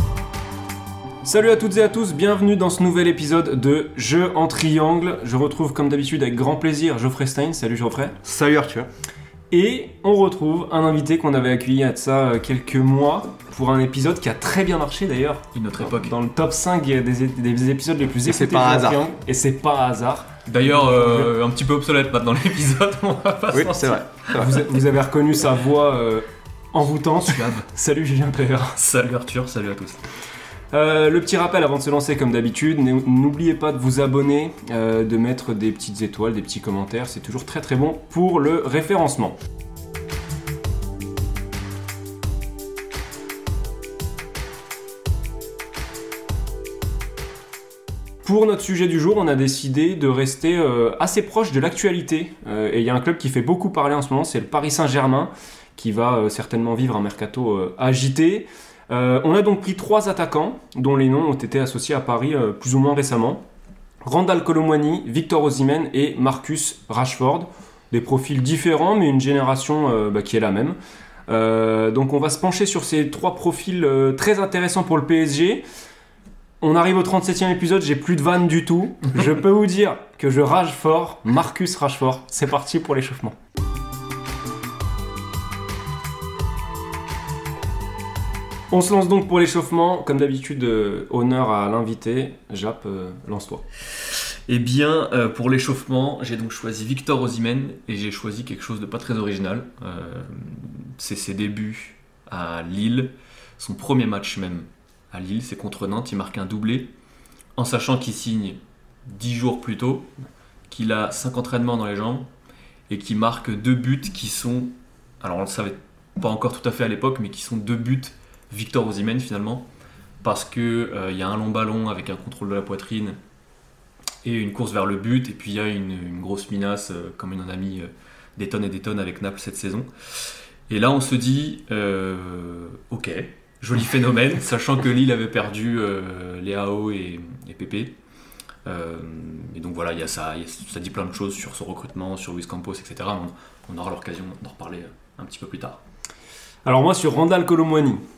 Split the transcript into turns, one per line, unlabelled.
Salut à toutes et à tous, bienvenue dans ce nouvel épisode de Jeux en triangle. Je retrouve comme d'habitude avec grand plaisir Geoffrey Stein. Salut Geoffrey.
Salut Arthur.
Et on retrouve un invité qu'on avait accueilli de ça euh, quelques mois pour un épisode qui a très bien marché d'ailleurs.
Une autre époque.
Dans le top 5 des, des épisodes les plus
Et c'est
écoutés
pas hasard.
Et c'est pas un hasard.
D'ailleurs, euh, un petit peu obsolète maintenant l'épisode, on va pas
Oui,
se
c'est vrai.
Vous avez reconnu sa voix euh, envoûtante.
Suave.
Salut Julien Père.
Salut Arthur, salut à tous.
Euh, le petit rappel avant de se lancer comme d'habitude, n'oubliez pas de vous abonner, euh, de mettre des petites étoiles, des petits commentaires, c'est toujours très très bon pour le référencement. Pour notre sujet du jour, on a décidé de rester euh, assez proche de l'actualité. Et il y a un club qui fait beaucoup parler en ce moment, c'est le Paris Saint-Germain, qui va euh, certainement vivre un mercato euh, agité. Euh, on a donc pris trois attaquants dont les noms ont été associés à Paris plus ou moins récemment. Randall Colomwani, Victor Osimhen et Marcus Rashford. Des profils différents mais une génération euh, bah, qui est la même. Euh, donc on va se pencher sur ces trois profils euh, très intéressants pour le PSG. On arrive au 37e épisode, j'ai plus de vannes du tout. je peux vous dire que je rage fort, Marcus Rashford. C'est parti pour l'échauffement. On se lance donc pour l'échauffement. Comme d'habitude, euh, honneur à l'invité. Jap, euh, lance-toi.
Eh bien, euh, pour l'échauffement, j'ai donc choisi Victor Osimhen et j'ai choisi quelque chose de pas très original. C'est ses débuts à Lille, son premier match même à Lille, c'est contre Nantes, il marque un doublé, en sachant qu'il signe 10 jours plus tôt, qu'il a 5 entraînements dans les jambes et qu'il marque deux buts qui sont, alors on le savait pas encore tout à fait à l'époque, mais qui sont deux buts Victor Osimhen finalement, parce que euh, il y a un long ballon avec un contrôle de la poitrine et une course vers le but, et puis il y a une, une grosse minace, euh, comme il en a mis euh, des tonnes et des tonnes avec Naples cette saison. Et là, on se dit, euh, ok, joli phénomène, sachant que Lille avait perdu euh, Léao et, et Pépé. Euh, et donc voilà, il y a ça, il y a- ça dit plein de choses sur son recrutement, sur Luis Campos, etc. On, on aura l'occasion d'en reparler euh, un petit peu plus tard.
Alors moi sur Randall Colomwani.